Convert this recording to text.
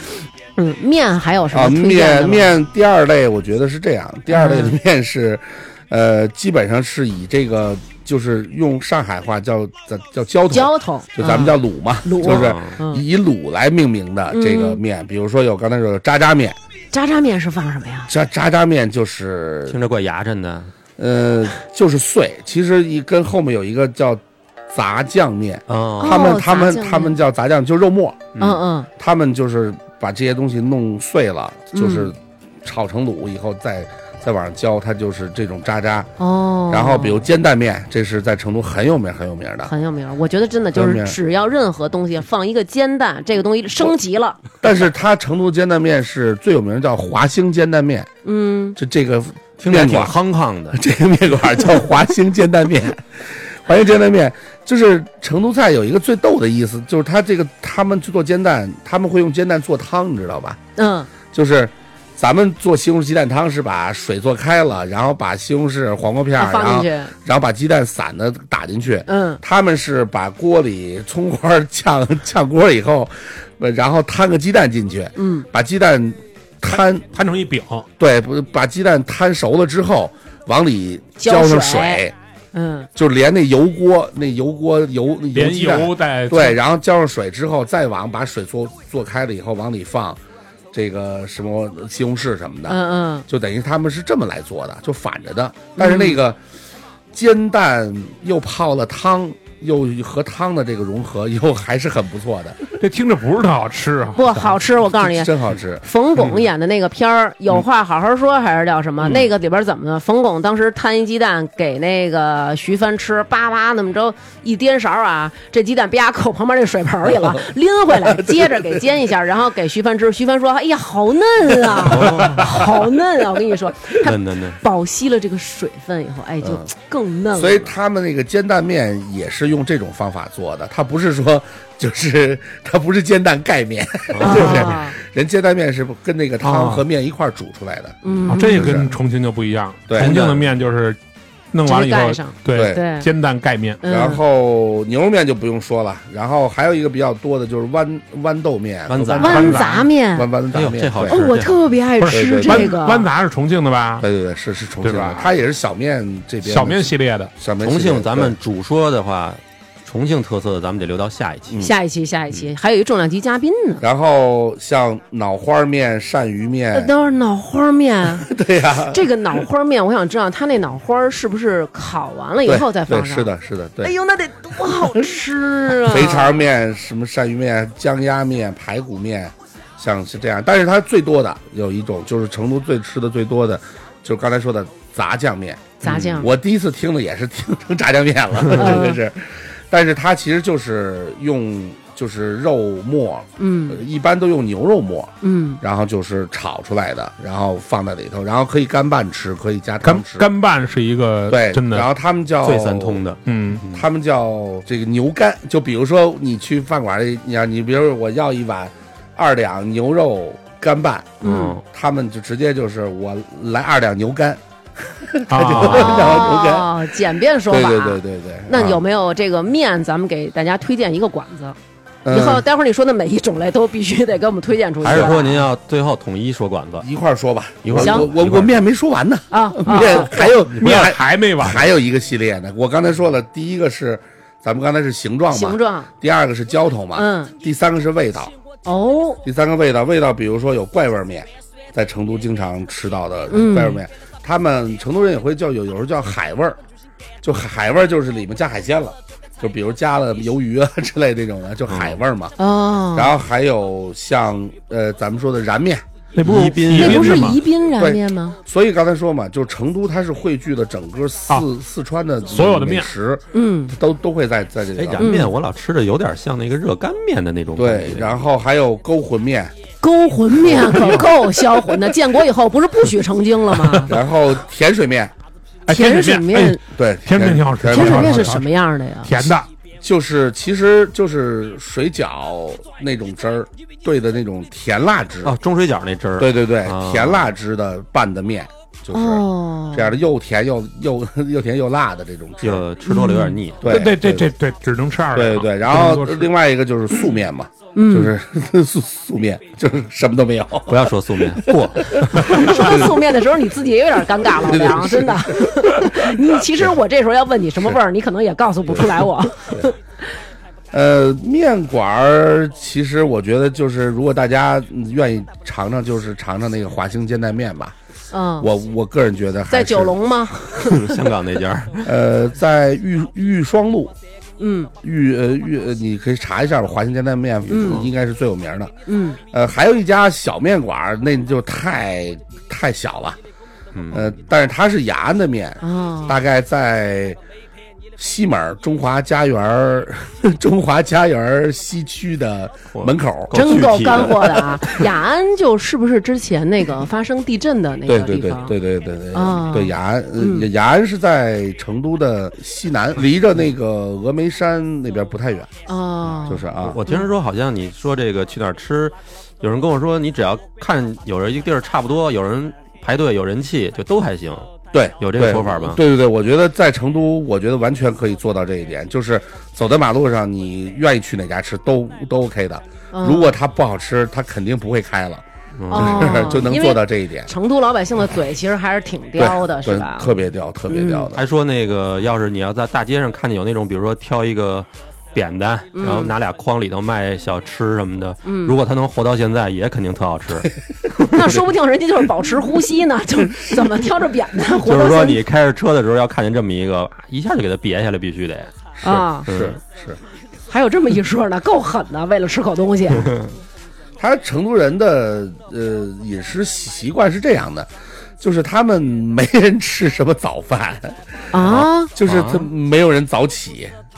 嗯，面还有什啊，么推荐的面吗？面第二类，我觉得是这样，第二类的面是，呃，基本上是以这个就是用上海话叫叫叫浇头，浇头，就咱们叫卤嘛，卤就是哦嗯以卤来命名的这个面，比如说有刚才说有渣渣面，嗯渣渣面是放什么呀？渣渣渣面就是听着怪牙碜的呃就是碎，其实一跟后面有一个叫杂酱面，哦，他们他杂酱们面他们叫杂酱，就肉末，嗯嗯，他们就是把这些东西弄碎了，嗯就是炒成卤以后再再往上浇，它就是这种渣渣。哦，然后比如煎蛋面，这是在成都很有名很有名的，很有名儿，我觉得真的就很有是名儿只要任何东西放一个煎蛋，这个东西升级了。但是它成都煎蛋面是最有名的，叫华兴煎蛋面，嗯，这这个听着面挺馆，康康 的， 这个面馆叫华兴煎蛋面。华兴煎蛋面就是成都菜有一个最逗的意思，就是它这个他们去做煎蛋，他们会用煎蛋做汤，你知道吧？嗯，就是咱们做西红柿鸡蛋汤是把水做开了，然后把西红柿、黄瓜片儿，然放进后去，然后把鸡蛋散的打进去。嗯，他们是把锅里葱花儿炝炝锅以后，呃然后摊个鸡蛋进去，嗯，把鸡蛋摊摊成一饼，对，不把鸡蛋摊熟了之后，往里浇浇上水水，嗯，就连那油锅那油锅油那油连鸡蛋油带对，，然后浇上水之后，再往把水做做开了以后，往里放这个什么西红柿什么的，嗯嗯，就等于他们是这么来做的，就反着的。但是那个煎蛋又泡了汤，又和汤的这个融合，又还是很不错的。这听着不是特好吃啊。不好吃，我告诉你，真好吃。冯巩演的那个片儿，有话好好说，还是叫什么？那个里边怎么呢？冯巩当时摊一鸡蛋给那个徐帆吃，叭叭那么着一颠勺啊，这鸡蛋啪扣旁边那水盆里了，拎回来，接着给煎一下，然后给徐帆吃。徐帆说：“哎呀，好嫩啊，好嫩啊！”我跟你说， 它嫩嫩嫩饱吸了这个水分以后，哎，就更嫩了。所以他们那个煎蛋面也是用这种方法做的，它不是说就是它不是煎蛋盖面， 对不对啊？人煎蛋面是跟那个啊汤和面一块儿煮出来的，啊嗯，这个跟重庆就不一样，对重庆的面就是弄完了以直接盖后上，对，对，煎蛋盖面，嗯然后牛肉面就不用说了，然后还有一个比较多的就是豌豌豆面、豌杂豌杂面，豌豌哎杂呦面，这好对哦，我特别爱不吃是这豌个豌呃杂是重庆的吧？对对对，是是重庆对的吧，它也是小面这边的小面系列的，小面系重列庆，咱们对主说的话，重庆特色的咱们得留到下一期。下一期，下一期还有一重量级嘉宾呢。然后像脑花面、鳝鱼呃面，等会儿脑花面，哎 对呀，这个脑花面，我想知道他那脑花是不是烤完了以对后再放对上？是。的，是的，对哎。呦，那得多好吃啊！肥肠面、什么鳝鱼面、江鸭面、排骨面，像是这样。但是它最多的有一种，就是成都最吃的最多的，就是刚才说的杂酱面。嗯炸酱，我第一次听的也是听成炸酱面了， 真的是。但是它其实就是用就是肉末，嗯呃一般都用牛肉末，嗯，然后就是炒出来的，然后放在里头，然后可以干拌吃，可以加干汤吃。干拌是一个对，真然的，后他们叫最三通哦的， 嗯，他们叫这个牛肝，就比如说你去饭馆里，你要你比如说我要一碗二两牛肉干拌，嗯，他们就直接就是我来二两牛肝， 啊，然哦，简便说对法。对对对对。那有啊没有这个面？咱们给大家推荐一个馆子，以后嗯待会儿你说的每一种类都必须得给我们推荐出去。啊还是说您要最后统一说馆子？一块儿说吧？一会儿行我我一会我儿面没说完呢， 啊啊面还有面还还没完，还有一个系列呢。我刚才说了，第一个是咱们刚才是形状嘛，形状第二个是浇头嘛，嗯，第三个是味道，哦，第三个味道，味道比如说有怪味儿面，在成都经常吃到的嗯怪味儿面，他们成都人也会叫有有时候叫海味儿，就海海味儿就是里面加海鲜了，就比如加了鱿鱼啊之类这种的，就海味儿嗯嘛。哦，然后还有像呃咱们说的燃面，那不是宜宾宜那不宾是吗？宜宾燃面吗？所以刚才说嘛，就成都它是汇聚了整个四、啊四川的所有的美面食，嗯，都都会在在这哎里，头。燃面我老吃着有点像那个热干面的那种感啊对嗯觉。，然后还有勾魂面，勾魂 面哎可够销魂的，建国以后不是不许成精 了吗？然后甜水面，哎甜水水面面，，对，甜水面挺好吃甜甜面哎好吃水面是什么样的呀哎？甜的，就是其实就是水饺那种汁儿兑的那种甜辣汁，啊，中水饺那汁儿，对对对，啊甜辣汁的拌的面就是哦这，样的，又甜又又 又甜又辣的这种汁。就吃多了有嗯点腻。对这这对这这只能吃二对两，对对，然不后能多吃另外一个就是素面嘛，就嗯，是 素素面，就是什么都没有。不要说素 面，过说到素面的时候，你自己也有点尴尬了，老对对梁，是真的。你其实我这时候要问你什么味儿，你可能也告诉不出来我。呃，面馆儿其实我觉得就是，如果大家嗯愿意尝尝，就是尝尝那个华兴煎蛋面吧。嗯，我我个人觉得还在是九，龙吗？香港那家儿，呃，在玉玉双路，嗯玉呃玉呃，你可以查一下吧，华兴煎蛋面应该是最有名的。嗯，呃，还有一家小面馆儿，那就太太小了。呃，但是它是雅安的面，哦大概在西门儿中华家园儿中华家园儿西区的门口儿。真够具体的干货的 啊！雅安就是不是之前那个发生地震的那对个对地对方？对对对对啊对雅安，呃雅安是在成都的西南，离着那个峨眉山那边不太远，哦，就是啊，我听人说好像你说这个去哪儿吃，有人跟我说你只要看有人一个地儿差不多，有人排队有人气，就都还行。对，有这个对说法吗对对对，我觉得在成都，我觉得完全可以做到这一点，就是走在马路上，你愿意去哪家吃都都 OK 的。如果它不好吃，它肯定不会开了，嗯 哦就能因为做到这一点。成都老百姓的嘴其实还是挺对刁的，是对吧？嗯特别刁，特别刁的。还说那个，要是你要在大街上看见有那种，比如说挑一个扁担，嗯然后拿俩筐里头卖小吃什么的，如果他能活到现在，也肯定特好 吃。那说不定人家就是保持呼吸呢，就怎么挑着扁担活就到是说现你啊开着车的时候要看见这么一个，一下就给他别下来，必须得。在啊。是是，还有这么一说呢，够狠的，为了吃口 东西。他成都人的呃饮食习惯是这样的，就是他们没人吃什么早饭，啊，就是他没有人早起，